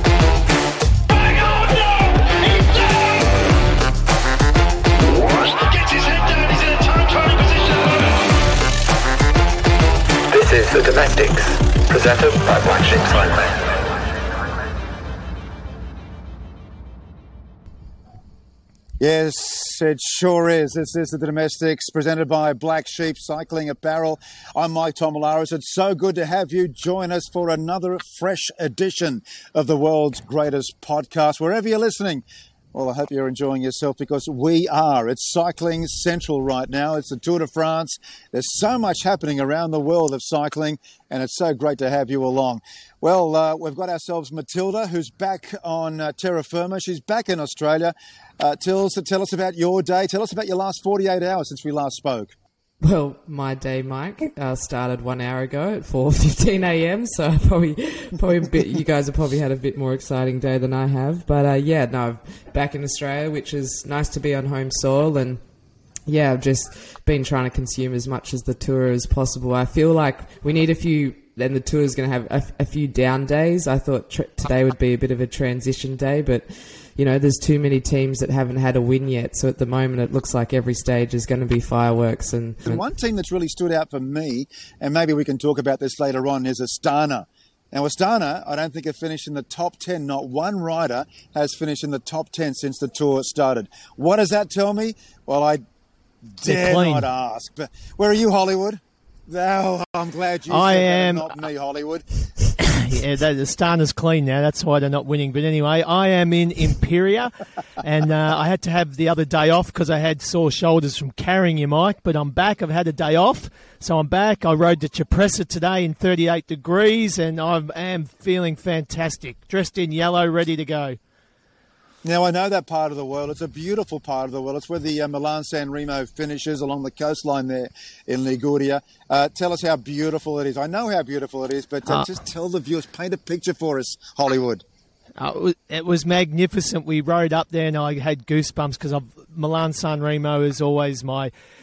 Gets his head down, he's in a time trialing position at the moment. This is The Domestiques, presented by Black Sheep Cycling. Yes, it sure is. This is the Domestiques presented by Black Sheep Cycling Apparel. I'm Mike Tomalaris. It's so good to have you join us for another fresh edition of the world's greatest podcast. Wherever you're listening, well, I hope you're enjoying yourself because we are. It's cycling central right now. It's the Tour de France. There's so much happening around the world of cycling, and it's so great to have you along. Well, uh, we've got ourselves Matilda, who's back on uh, terra firma. She's back in Australia. Uh, tell us about your day. Tell us about your last 48 hours since we last spoke. Well, my day, Mike, uh, started one hour ago at four fifteen a.m. So probably, probably bit. You guys have probably had a bit more exciting day than I have. But uh, yeah, no, back in Australia, which is nice to be on home soil, and yeah, I've just been trying to consume as much as the tour as possible. I feel like we need a few. Then the tour is going to have a, a few down days. I thought tr- today would be a bit of a transition day, but you know, there's too many teams that haven't had a win yet. So at the moment, it looks like every stage is going to be fireworks. And, And one team that's really stood out for me, and maybe we can talk about this later on, is Astana. Now, Astana, I don't think have finished in the top 10. Not one rider has finished in the top 10 since the tour started. What does that tell me? Well, I dare clean. not ask. But where are you, Hollywood? Oh, I'm glad you I said am- and not me, Hollywood. the, the Starner's clean now. That's why they're not winning. But anyway, I am in Imperia, and uh, I had to have the other day off because I had sore shoulders from carrying you, Mike. But I'm back. I've had a day off, so I'm back. I rode to Cipressa today in 38 degrees, and I am feeling fantastic. Dressed in yellow, ready to go. Now, I know that part of the world. It's a beautiful part of the world. It's where the uh, Milan San Remo finishes along the coastline there in Liguria. Uh, tell us how beautiful it is. I know how beautiful it is, but uh, Uh, just tell the viewers, paint a picture for us, Hollywood. Uh, it was- it was magnificent. We rode up there, and I had goosebumps because Milan San Remo is always my